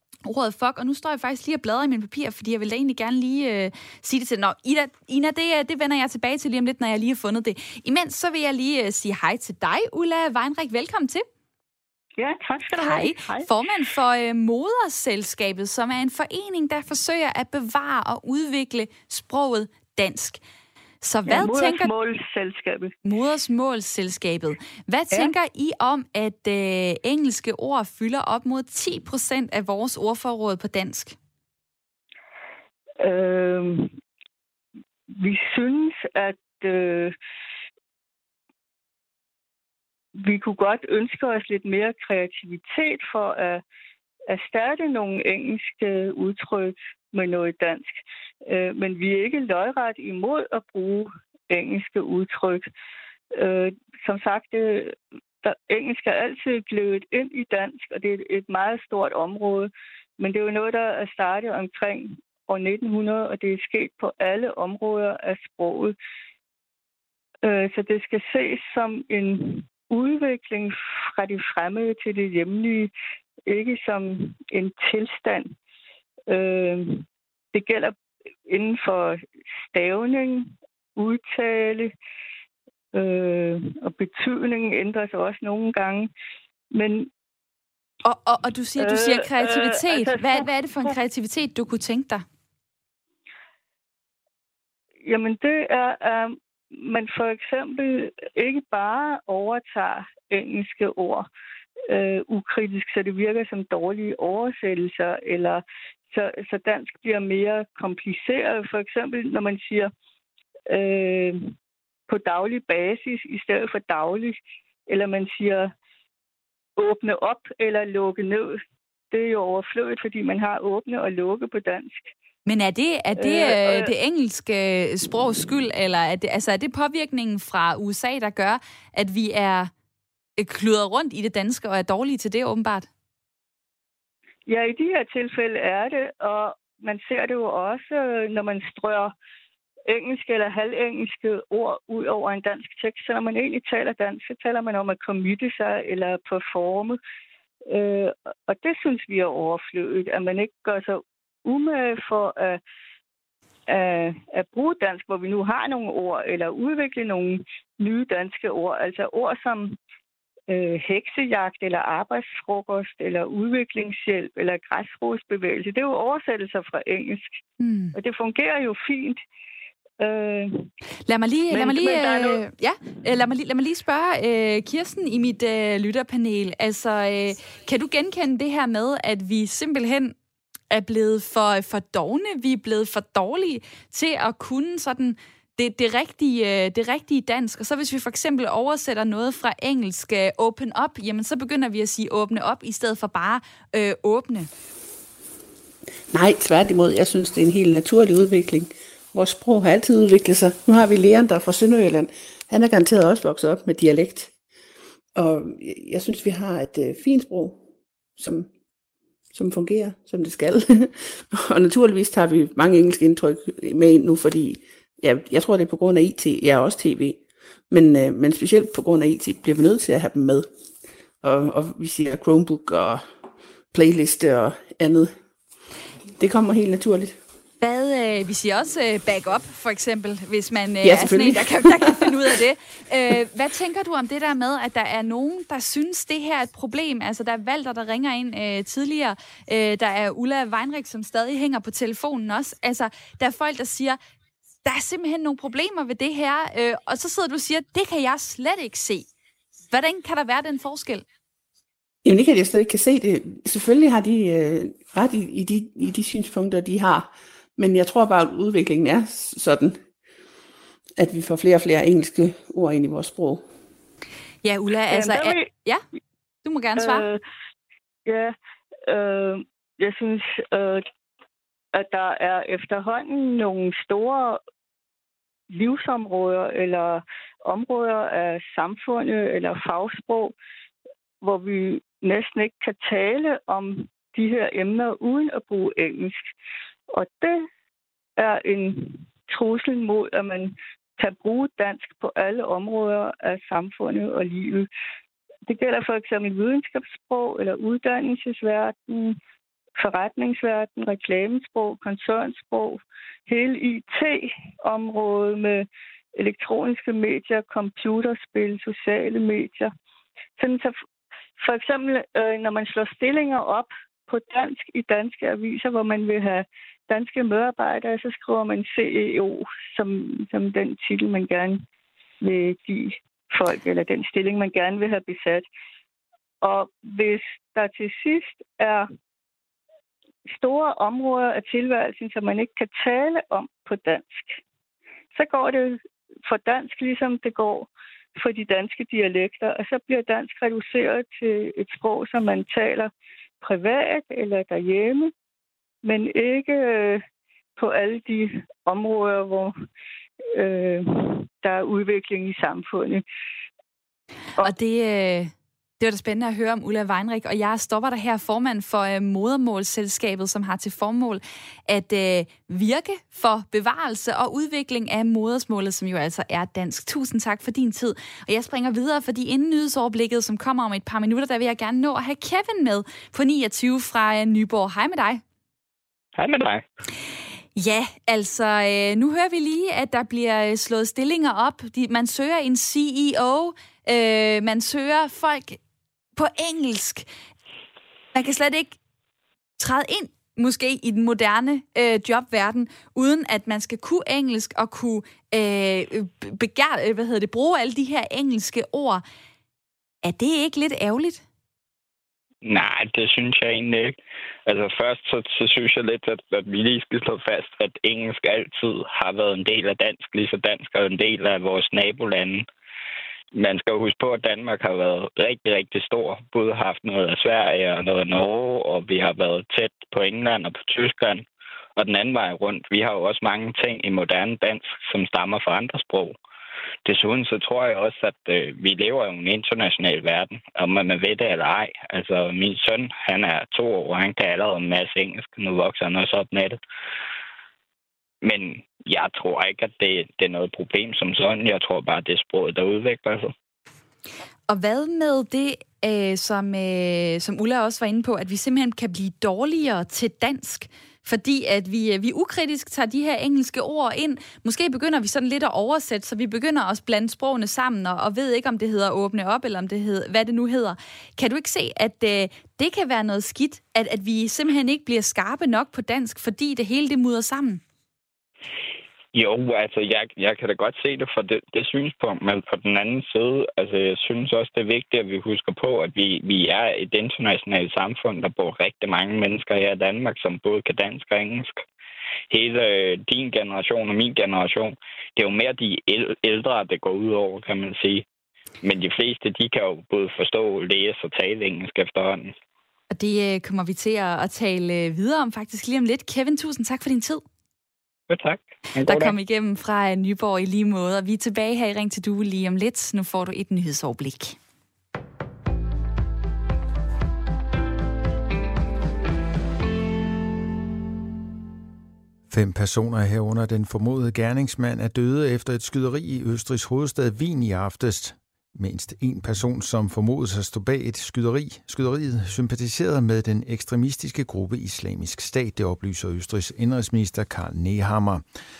ordet fuck, og nu står jeg faktisk lige og bladrer i mine papirer, fordi jeg vil egentlig gerne lige øh, sige det til Nå, Ida, Ina, det, det vender jeg tilbage til lige om lidt, når jeg lige har fundet det. Imens så vil jeg lige øh, sige hej til dig, Ulla Weinrich. Velkommen til. Ja, tak skal du have. Hej. Hej. Formand for øh, Moderselskabet, som er en forening, der forsøger at bevare og udvikle sproget dansk. Så hvad ja, modersmålsselskabet. Modersmålsselskabet. Hvad ja. tænker I om, at øh, engelske ord fylder op mod 10 procent af vores ordforråd på dansk? Øh, vi synes, at øh, vi kunne godt ønske os lidt mere kreativitet for at erstatte nogle engelske udtryk med noget dansk. Øh, men vi er ikke løjret imod at bruge engelske udtryk. Øh, som sagt, det, der, engelsk er altid blevet ind i dansk, og det er et meget stort område. Men det er jo noget, der er startet omkring år 1900, og det er sket på alle områder af sproget. Øh, så det skal ses som en udvikling fra det fremmede til det hjemlige, ikke som en tilstand. Øh, det gælder inden for stavning, udtale, øh, og betydningen ændrer sig også nogle gange. Men og, og, og du siger, du siger øh, kreativitet. Øh, altså, hvad, hvad er det for en kreativitet, du kunne tænke dig? Jamen, det er, at man for eksempel ikke bare overtager engelske ord øh, ukritisk, så det virker som dårlige oversættelser, eller så, så dansk bliver mere kompliceret. For eksempel, når man siger øh, på daglig basis i stedet for daglig, eller man siger åbne op eller lukke ned. Det er jo overflødigt, fordi man har åbne og lukke på dansk. Men er det, er det øh, øh, det engelske sprogs skyld, eller er det, altså er det påvirkningen fra USA, der gør, at vi er kludret rundt i det danske og er dårlige til det, åbenbart? Ja, i de her tilfælde er det, og man ser det jo også, når man strør engelske eller halvengelske ord ud over en dansk tekst. Så når man egentlig taler dansk, så taler man om at committe sig eller performe. Øh, og det synes vi er overflødigt, at man ikke gør sig umage for at, at, at bruge dansk, hvor vi nu har nogle ord, eller udvikle nogle nye danske ord. Altså ord, som øh, heksejagt, eller arbejdsfrokost, eller udviklingshjælp, eller græsrodsbevægelse. Det er jo oversættelser fra engelsk. Mm. Og det fungerer jo fint. Øh, lad mig lige, men, lad mig lige, øh, ja, øh, lad mig lad mig lige spørge øh, Kirsten i mit øh, lytterpanel. Altså, øh, kan du genkende det her med, at vi simpelthen er blevet for, for dogne, vi er blevet for dårlige til at kunne sådan det, det, rigtige, øh, det rigtige dansk. Og så hvis vi for eksempel oversætter noget fra engelsk øh, open up, jamen så begynder vi at sige åbne op, i stedet for bare øh, åbne. Nej, tværtimod. Jeg synes, det er en helt naturlig udvikling. Vores sprog har altid udviklet sig. Nu har vi læreren, der er fra Sønderjylland. Han er garanteret også vokset op med dialekt. Og jeg synes, vi har et øh, fint sprog, som, som fungerer, som det skal. og naturligvis tager vi mange engelske indtryk med ind nu, fordi ja, jeg tror, det er på grund af IT. Jeg er også tv. Men, øh, men specielt på grund af IT bliver vi nødt til at have dem med. Og, og vi siger Chromebook og playliste og andet. Det kommer helt naturligt. Hvad, øh, vi siger også øh, backup, for eksempel, hvis man øh, ja, er sådan en, der kan, der kan finde ud af det. Øh, hvad tænker du om det der med, at der er nogen, der synes, det her er et problem? Altså, der er Valter, der ringer ind øh, tidligere. Øh, der er Ulla Weinrich, som stadig hænger på telefonen også. Altså, der er folk, der siger, der er simpelthen nogle problemer ved det her. Øh, og så sidder du og siger, det kan jeg slet ikke se. Hvordan kan der være den forskel? Jamen det kan jeg slet ikke kan se det. Selvfølgelig har de øh, ret i, i, de, i de synspunkter, de har. Men jeg tror bare, at udviklingen er sådan, at vi får flere og flere engelske ord ind i vores sprog. Ja, Ulla, altså... Ja, vi... ja, du må gerne svare. Øh, ja, øh, jeg synes, øh, at der er efterhånden nogle store livsområder eller områder af samfundet eller fagsprog, hvor vi næsten ikke kan tale om de her emner uden at bruge engelsk. Og det er en trussel mod, at man kan bruge dansk på alle områder af samfundet og livet. Det gælder for eksempel videnskabssprog eller uddannelsesverden, forretningsverden, reklamesprog, koncernsprog, hele IT-området med elektroniske medier, computerspil, sociale medier. Sådan så for eksempel, øh, når man slår stillinger op på dansk i danske aviser, hvor man vil have danske medarbejdere, så skriver man CEO som, som den titel, man gerne vil give folk, eller den stilling, man gerne vil have besat. Og hvis der til sidst er store områder af tilværelsen, som man ikke kan tale om på dansk, så går det for dansk, ligesom det går for de danske dialekter, og så bliver dansk reduceret til et sprog, som man taler privat eller derhjemme, men ikke øh, på alle de områder, hvor øh, der er udvikling i samfundet. Og, og det, øh, det var da spændende at høre om Ulla Weinrich, og jeg stopper der her formand for øh, Modermålsselskabet, som har til formål at øh, virke for bevarelse og udvikling af modersmålet, som jo altså er dansk. Tusind tak for din tid. Og jeg springer videre, fordi inden nyhedsoverblikket, som kommer om et par minutter, der vil jeg gerne nå at have Kevin med på 29 fra øh, Nyborg. Hej med dig. Hej med dig. Ja, altså, øh, nu hører vi lige, at der bliver øh, slået stillinger op. De, man søger en CEO, øh, man søger folk på engelsk. Man kan slet ikke træde ind måske i den moderne øh, jobverden, uden at man skal kunne engelsk og kunne øh, begære, øh, hvad hedder det, bruge alle de her engelske ord. Er det ikke lidt ærgerligt? Nej, det synes jeg egentlig ikke. Altså først så, så synes jeg lidt, at, at vi lige skal slå fast, at engelsk altid har været en del af dansk, lige så dansk er en del af vores nabolande man skal jo huske på, at Danmark har været rigtig, rigtig stor. Både haft noget af Sverige og noget af Norge, og vi har været tæt på England og på Tyskland. Og den anden vej rundt, vi har jo også mange ting i moderne dansk, som stammer fra andre sprog. Desuden så tror jeg også, at øh, vi lever i en international verden, om man ved det eller ej. Altså, min søn, han er to år, og han kan allerede en masse engelsk. Nu vokser han også op med det. Men jeg tror ikke, at det, det er noget problem som sådan. Jeg tror bare, det er sproget, der udvikler sig. Og hvad med det, øh, som, øh, som Ulla også var inde på, at vi simpelthen kan blive dårligere til dansk? fordi at vi, øh, vi ukritisk tager de her engelske ord ind. Måske begynder vi sådan lidt at oversætte, så vi begynder at blande sprogene sammen, og, og ved ikke, om det hedder åbne op, eller om det hedder, hvad det nu hedder. Kan du ikke se, at øh, det kan være noget skidt, at, at vi simpelthen ikke bliver skarpe nok på dansk, fordi det hele det mudder sammen? Jo, altså, jeg, jeg kan da godt se det fra det, det synspunkt, men på den anden side, altså, jeg synes også, det er vigtigt, at vi husker på, at vi, vi er et internationalt samfund, der bor rigtig mange mennesker her i Danmark, som både kan dansk og engelsk. Hele øh, din generation og min generation, det er jo mere de ældre, der går ud over, kan man sige. Men de fleste, de kan jo både forstå, læse og tale engelsk efterhånden. Og det øh, kommer vi til at, tale øh, videre om faktisk lige om lidt. Kevin, tusind tak for din tid. Ja, tak. Der kom igennem fra Nyborg i lige måde, og vi er tilbage her i Ring til Due lige om lidt. Nu får du et nyhedsoverblik. Fem personer herunder den formodede gerningsmand er døde efter et skyderi i Østrigs hovedstad Wien i aftes. Mindst en person, som formodes at stå bag et skyderi. Skyderiet sympatiserede med den ekstremistiske gruppe Islamisk Stat, det oplyser Østrigs indrigsminister Karl Nehammer.